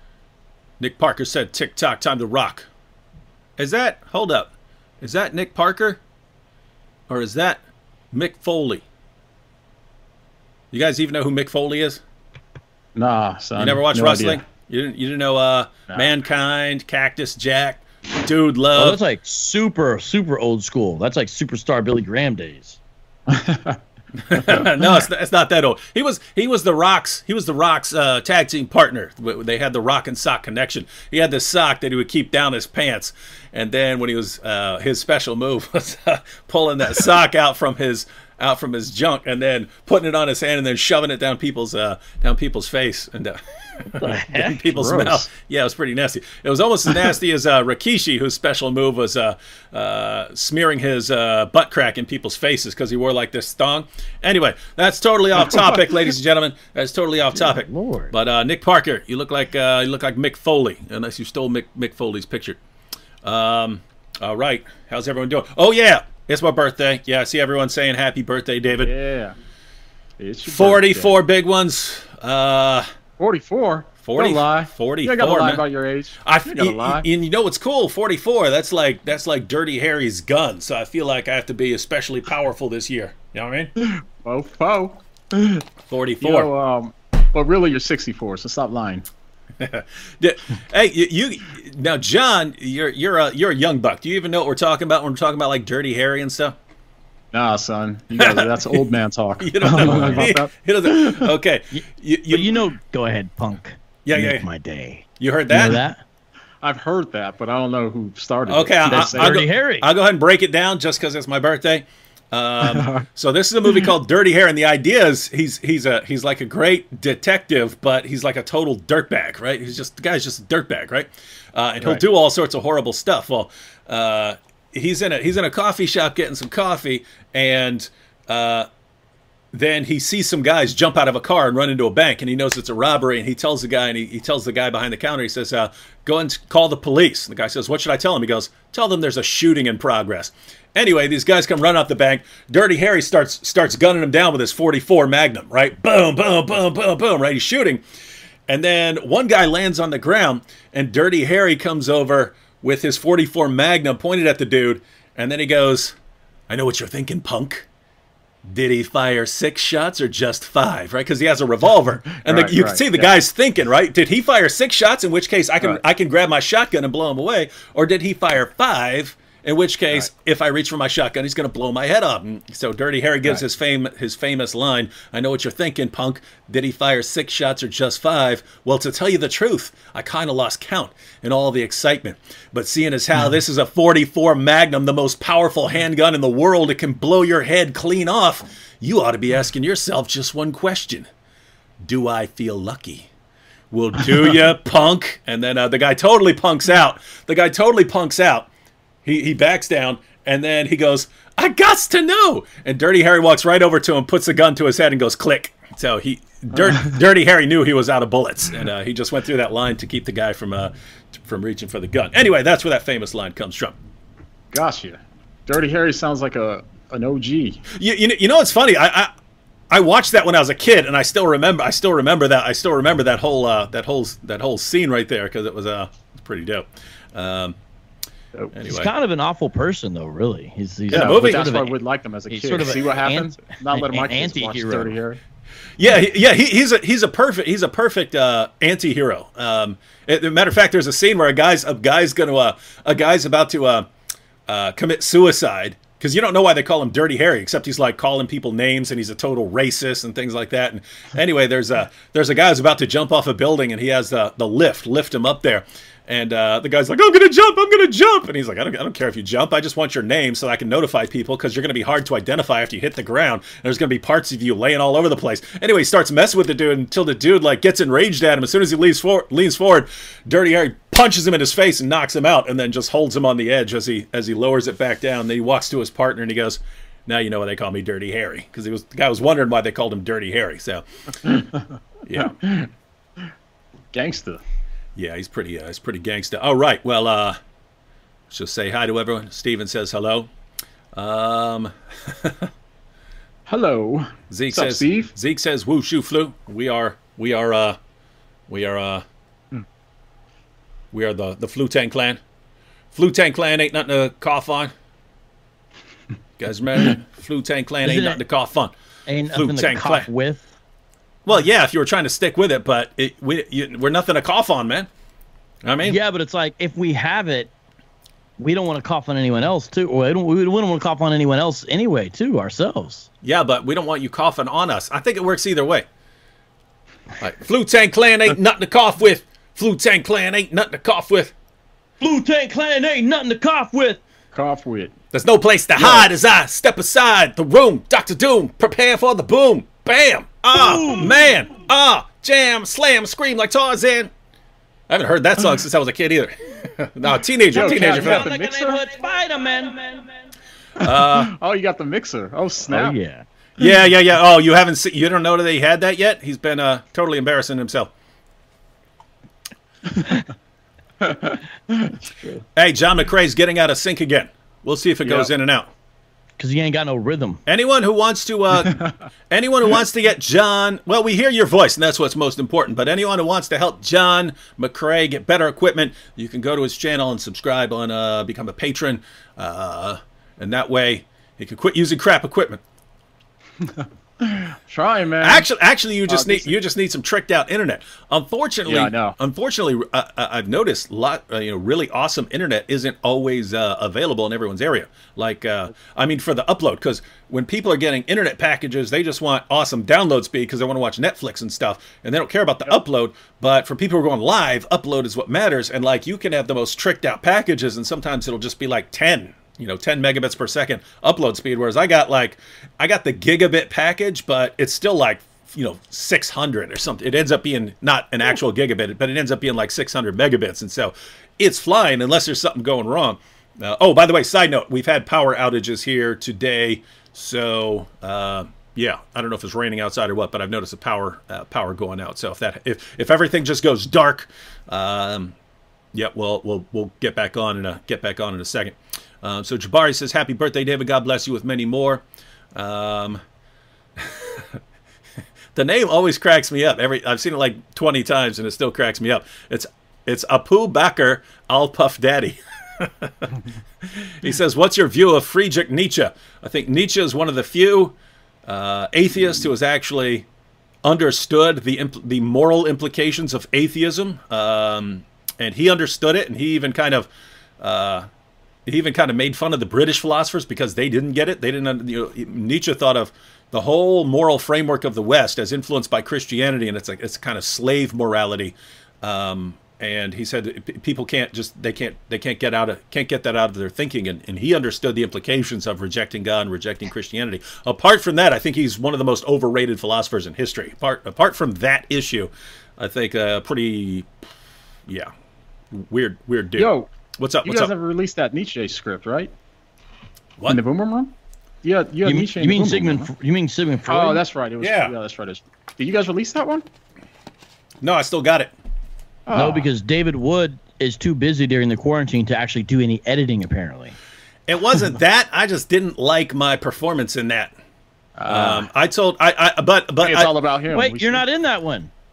Nick Parker said tick tock, time to rock. Is that, hold up, is that Nick Parker? Or is that Mick Foley? You guys even know who Mick Foley is? Nah, son. You never watched no wrestling? idea. You didn't, you didn't know uh, Nah. Mankind, Cactus Jack, Dude Oh, Love? that's like super, super old school. That's like superstar Billy Graham days. no, it's not, it's not that old. He was he was the Rocks he was the Rocks uh, tag team partner. They had the Rock and Sock connection. He had this sock that he would keep down his pants, and then when he was uh, his special move was uh, pulling that sock out from his out from his junk and then putting it on his hand and then shoving it down people's uh, down people's face and uh, down people's Gross. mouth. Yeah, it was pretty nasty. It was almost as nasty as uh, Rikishi, whose special move was uh, uh, smearing his uh, butt crack in people's faces because he wore like this thong. Anyway, that's totally off topic, ladies and gentlemen. That's totally off topic. Lord. But uh, Nick Parker, you look like uh, you look like Mick Foley, unless you stole Mick, Mick Foley's picture. Um, all right, how's everyone doing? Oh yeah, it's my birthday. Yeah, I see everyone saying happy birthday, David. Yeah. It's your Forty-four big ones. Uh, birthday. 44? 40 Don't lie. 44, You gotta lie man. about your age. I you gotta lie. and you know what's cool? Forty four. That's like that's like Dirty Harry's gun. So I feel like I have to be especially powerful this year. You know what I mean? Oh, fo. Forty You know, um, but really, you're 64, so stop lying. hey, you, you now, Jon, you're you're a you're a young buck. Do you even know what we're talking about when we're talking about like Dirty Harry and stuff? Nah, son. You guys, that's old man talk. You don't know about that. You don't- okay, you you, But you know, go ahead, punk. Yeah, Make yeah, yeah. my day. you heard You that? know that? I've heard that, but I don't know who started Okay, it. I- That's I- it. I'll Dirty go- Harry. I'll go ahead and break it down just because it's my birthday. Um, so this is a movie called Dirty Harry, and the idea is he's he's a he's like a great detective, but he's like a total dirtbag, right? He's just the guy's just a dirtbag, right? Uh, and he'll Right. do all sorts of horrible stuff. Well, uh, he's in a he's in a coffee shop getting some coffee, and uh, then he sees some guys jump out of a car and run into a bank and he knows it's a robbery and he tells the guy and he, he tells the guy behind the counter he says uh, go and call the police. And the guy says what should i tell him? He goes tell them there's a shooting in progress. Anyway these guys come run out the bank. Dirty harry starts starts gunning them down with his 44 magnum right? Boom boom boom boom boom right? He's shooting. And then one guy lands on the ground, and Dirty Harry comes over with his 44 Magnum pointed at the dude, and then he goes, I know what you're thinking, punk. Did he fire six shots or just five? Right? Because he has a revolver, and Right, the, you can see the yeah. guy's thinking, right? Did he fire six shots? In which case, I can Right. I can grab my shotgun and blow him away, or did he fire five? In which case, if I reach for my shotgun, he's going to blow my head off. So Dirty Harry gives Right. his fame his famous line, "I know what you're thinking, punk. Did he fire six shots or just five? Well, to tell you the truth, I kind of lost count in all the excitement. But seeing as how this is a 44 Magnum, the most powerful handgun in the world, it can blow your head clean off. You ought to be asking yourself just one question: Do I feel lucky?" Well, do ya, punk? And then uh, the guy totally punks out. The guy totally punks out. He he backs down, and then he goes, "I gots to know." And Dirty Harry walks right over to him, puts a gun to his head, and goes, "Click." So he, Dirt, Dirty Harry knew he was out of bullets, and uh, he just went through that line to keep the guy from uh, from reaching for the gun. Anyway, that's where that famous line comes from. Gosh, yeah, Dirty Harry sounds like a an OG. You, you, know, you know what's funny? I, I I watched that when I was a kid, and I still remember. I still remember that. I still remember that whole uh, that whole that whole scene right there because it was uh pretty dope. Um, Oh, He's kind of an awful person, though. Really, he's, he's Yeah, Yeah, movie. that's why of I a- would like them as a he's kid. sort of See a what happens? ant- Not letting my kids watch anti-hero. Dirty Harry. yeah, he- yeah, he, he's a he's a perfect he's a perfect uh, anti-hero. Um, as a matter of fact, there's a scene where a guy's a guy's gonna uh, a guy's about to uh, uh, commit suicide because you don't know why they call him Dirty Harry, except he's like calling people names and he's a total racist and things like that. And anyway, there's a there's a guy who's about to jump off a building and he has the the lift lift him up there. And uh, the guy's like, "I'm gonna jump! I'm gonna jump!" And he's like, I don't, "I don't care if you jump. I just want your name so I can notify people because you're gonna be hard to identify after you hit the ground. And there's gonna be parts of you laying all over the place." Anyway, he starts messing with the dude until the dude like gets enraged at him. As soon as he leans forward, leans forward, Dirty Harry punches him in his face and knocks him out, and then just holds him on the edge as he as he lowers it back down. Then he walks to his partner and he goes, "Now you know why they call me Dirty Harry because he was the guy was wondering why they called him Dirty Harry." So, yeah. Gangster. Yeah, he's pretty. Uh, he's pretty gangsta. All right. Well, uh, just say hi to everyone. Steven says hello. Um, Hello. Zeke What's up, says Steve? Zeke says woo shoo flu. We are we are uh we are uh Hmm. we are the the Flu Tang clan. Flu Tang clan ain't nothing to cough on. guys remember? Flu Tang clan ain't nothing to cough on. Ain't Flu nothing to tank cough clan. with. Well, yeah, if you were trying to stick with it, but it, we you, we're nothing to cough on, man. I mean, Yeah, but it's like if we have it, we don't want to cough on anyone else too. Or we don't, we don't want to cough on anyone else anyway, too, ourselves. Yeah, but we don't want you coughing on us. I think it works either way. Like, Flu Tang Clan ain't nothing to cough with. Flu Tang Clan ain't nothing to cough with. Flu Tang Clan ain't nothing to cough with. Cough with. There's no place to hide as I step aside the room. Doctor Doom, prepare for the boom. Bam! Ah, man! Ah, jam, slam, scream like Tarzan. I haven't heard that song since I was a kid either. no, teenager, Yo, teenager Cat, you got the mixer? neighborhood Spider-Man. Oh, you got the mixer. Oh, snap. Oh, yeah. Yeah, yeah, yeah. Oh, you haven't seen, you don't know that he had that yet? He's been uh, totally embarrassing himself. hey, Jon McCray's getting out of sync again. We'll see if it goes in and out. Because he ain't got no rhythm. Anyone who wants to, uh, anyone who wants to get Jon, well, we hear your voice, and that's what's most important. But anyone who wants to help Jon McCray get better equipment, you can go to his channel and subscribe on, uh, become a patron, uh, and that way he can quit using crap equipment. Trying, man. Actually, actually, you just Uh, need you just need some tricked out internet. Unfortunately, Yeah, I know. unfortunately, uh, uh, I've noticed lot uh, you know really awesome internet isn't always uh, available in everyone's area. Like, uh, I mean, for the upload, because when people are getting internet packages, they just want awesome download speed because they want to watch Netflix and stuff, and they don't care about the upload. But for people who are going live, upload is what matters. And like, you can have the most tricked out packages, and sometimes it'll just be like ten you know 10 megabits per second upload speed whereas i got like i got the gigabit package but it's still like you know 600 or something. It ends up being not an actual gigabit but it ends up being like 600 megabits and so it's flying unless there's something going wrong. Uh, oh by the way side note we've had power outages here today so uh, yeah i don't know if it's raining outside or what but i've noticed the power uh, power going out so if that if if everything just goes dark um, yeah, well, we'll we'll get back on and get back on in a second. Um, so Jabari says, "Happy birthday, David. God bless you with many more." Um, the name always cracks me up. Every I've seen it like twenty times, and it still cracks me up. It's it's Abu Bakr Al Puff Daddy. he says, "What's your view of Friedrich Nietzsche?" I think Nietzsche is one of the few uh, atheists who has actually understood the the moral implications of atheism, um, and he understood it, and he even kind of uh, he even kind of made fun of the British philosophers because they didn't get it. They didn't. You know, Nietzsche thought of the whole moral framework of the West as influenced by Christianity, and it's like it's kind of slave morality. Um, and he said people can't just they can't they can't get out of can't get that out of their thinking and, and he understood the implications of rejecting god and rejecting christianity apart from that i think he's one of the most overrated philosophers in history apart apart from that issue i think uh pretty yeah weird weird dude Yo, what's up you what's guys up ever released that Nietzsche script, right? what In the Boom Boom Room? Yeah, you, had You, mean- Nietzsche you mean Boom Boom Sigmund? Room, You mean Sigmund? Freud? Oh, that's right. It was, Yeah. yeah. that's right. It was, did you guys release that one? no i still got it no, Oh. because David Wood is too busy during the quarantine to actually do any editing. Apparently, it wasn't that i just didn't like my performance in that um i told i i but but it's I, all about him. wait, We you're should- not in that one.